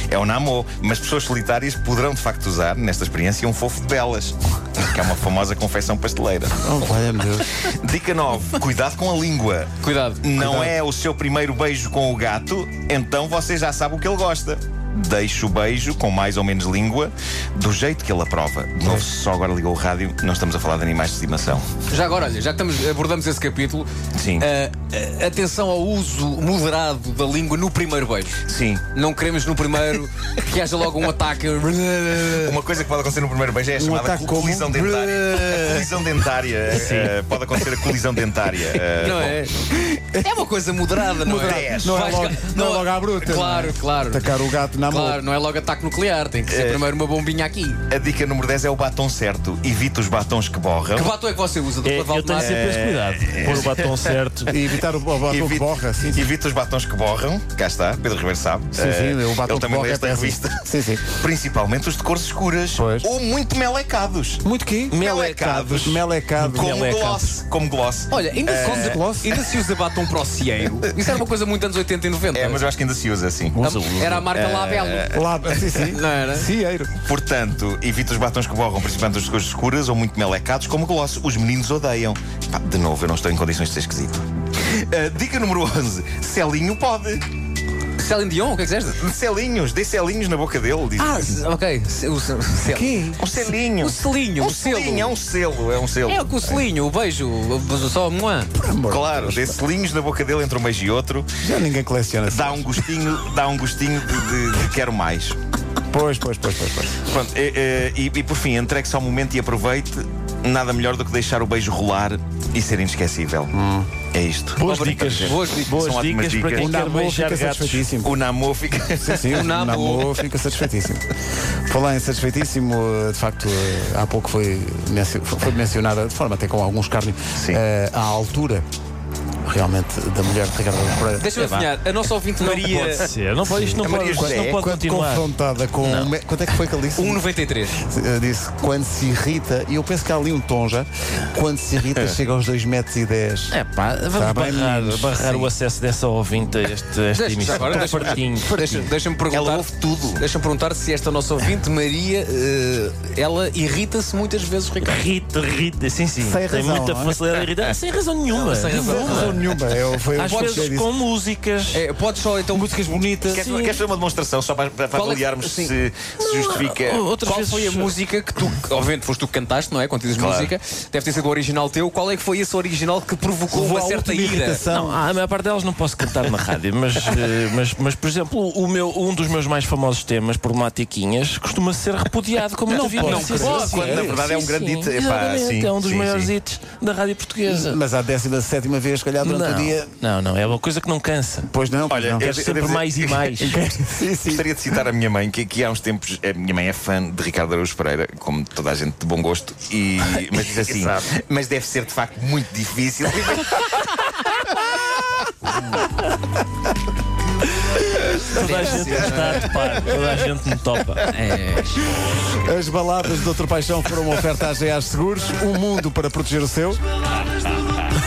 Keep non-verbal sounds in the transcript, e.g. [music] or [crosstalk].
é o namor, mas pessoas solitárias poderão de facto usar, nesta experiência, um fofo de belas, que é uma famosa confecção pasteleira. Oh, valha-me Deus. Dica 9. Cuidado com a língua. Cuidado. Não é o seu primeiro beijo com o gato, então você já sabe o que ele gosta. Deixe o beijo com mais ou menos língua, do jeito que ele aprova. De novo, se só agora ligou o rádio, não estamos a falar de animais de estimação. Já agora, olha, já que estamos, abordamos esse capítulo, Sim. ah, ah, atenção ao uso moderado da língua no primeiro beijo. Sim. Não queremos no primeiro que haja logo um É ataque. Uma coisa que pode acontecer no primeiro beijo é a chamada ataque co- colisão como? dentária. A colisão dentária. eh, pode acontecer a colisão dentária. eh, Não é? É uma coisa moderada, não é? Moderada. Não é Vais logo- ca- não é logo à bruta, Claro, não claro. Atacar É. o gato na mão. Claro, não é logo ataque nuclear, tem que ser primeiro uma bombinha aqui. A dica número 10 é o batom certo. Evite os batons que borram. Que batom é que você usa? Do É, Clodoaldo eu tenho Maia? sempre esse cuidado. Pôr o batom certo. É. E evitar o, o batom que Evite- borra, sim, [laughs] sim. Evite os batons que borram. Cá está, Pedro Ribeiro sabe. Sim, sim, Eh, o batom ele que também borra lê é esta péssimo. revista. Sim, sim. [laughs] Principalmente os de cores escuras. Pois. Ou muito melecados. Muito quê? [laughs] Melecados. Melecado. Como Melecados. gloss. Como gloss. Olha, ainda, É. Conde Cloth? se, ainda se usa batom procieiro. Isso era uma coisa muito anos 80 e 90. É, mas eu acho que ainda se usa assim. é Era a marca Labelo. um Lá, sim, sim. Não era? Cieiro. Portanto, evite os batons que borram, principalmente os de cores escuras ou muito melecados, como gloss. Os meninos odeiam. Pá, de novo, eu não estou em condições de ser esquisito. Eh, dica número 11. Celinho pode. Celine Dion, o que é que disseste? [laughs] Celinhos. Dê celinhos na boca dele. Diz. Ah, s- ok. Se- O se- selo. Quê? um selinho. O selinho, Um o selo. selinho, é um selo. É um selo. É o que o selinho, o beijo, o- o- só moã. Claro, dê selinhos na boca dele entre um beijo e outro, Já ninguém coleciona. assim. dá um gostinho, dá um gostinho de, de- de quero mais. Pois, pois, pois, pois. pois. Pronto, e, e- e por fim, entregue-se ao momento e aproveite. Nada melhor do que deixar o beijo rolar e ser inesquecível. É isto. Boas Obrigado. dicas. Hum. Boas dicas. Boas São ótimas dicas para dicas. quem O quer Namor beijar fica gatos. satisfeitíssimo. O Namor fica. Sim, sim, o Namo. Namor fica satisfeitíssimo. Falar em satisfeitíssimo, eh, de facto, eh, há pouco foi, mencio- foi mencionada, de forma até com algum escárnio, Sim. eh, a altura realmente da mulher de Ricardo Araújo Pereira. É, Deixa-me adivinhar, a nossa ouvinte Maria. Pode ser. Não pode, isto não A Maria pode, isto José, não pode Quando continuar. confrontada com. um me- Quanto é que foi que ele disse? 1,93. Eh, disse quando se irrita, e eu penso que há ali um tom já, quando [laughs] se irrita chega aos 2,10 metros e dez. É pá, vamos Está Tá bem, barrar, meninos. barrar Sim. o acesso dessa ouvinte a este, a esta Deixa- já emissão. agora, deixa- Partinho. Deixa- Deixa-me perguntar. Ela ouve tudo. Deixa-me perguntar se esta nossa ouvinte Maria, eh, ela irrita-se muitas vezes, Ricardo. Rita, Rita, sim, sim. Sem Tem razão, muita não é? facilidade de irritar. Sem razão nenhuma. sem razão. Não é? razão nenhuma, eu, foi Às eu que vezes disse. com músicas. É, pode só então. Músicas bonitas. Queres, queres fazer uma demonstração só para, para Qual é que- avaliarmos sim. se, se justifica? ou- outras Qual vezes- foi a música que tu, que, obviamente, foste tu que cantaste, não é? Quando dizes Claro. música, deve ter sido o original teu. Qual é que foi esse original que provocou Levou uma à certa última ira? irritação. Não, ah, a maior parte delas não posso cantar na rádio, mas, eh, mas, mas por exemplo, o meu, um dos meus mais famosos temas, Problematiquinhas, costuma ser repudiado como não, pode ser. Quando, na verdade, é um grande hit. Epá, sim, é um dos sim, maiores sim. hits da rádio portuguesa. Mas à 17 vez, se calhar, durante o dia. não, não, é uma coisa que não cansa. Pois não, Olha, pois não. eu- Queres sempre devo dizer- mais e mais. [laughs] [laughs] Sim, sim. Gostaria de citar a minha mãe, que aqui há uns tempos a minha mãe é fã de Ricardo Araújo Pereira, como toda a gente de bom gosto, e, mas diz [laughs] assim: mas deve ser de facto muito difícil. Toda a gente está a topar, toda a gente me topa. As baladas do Doutor Paixão foram uma oferta à GA Seguros, um mundo para proteger o seu.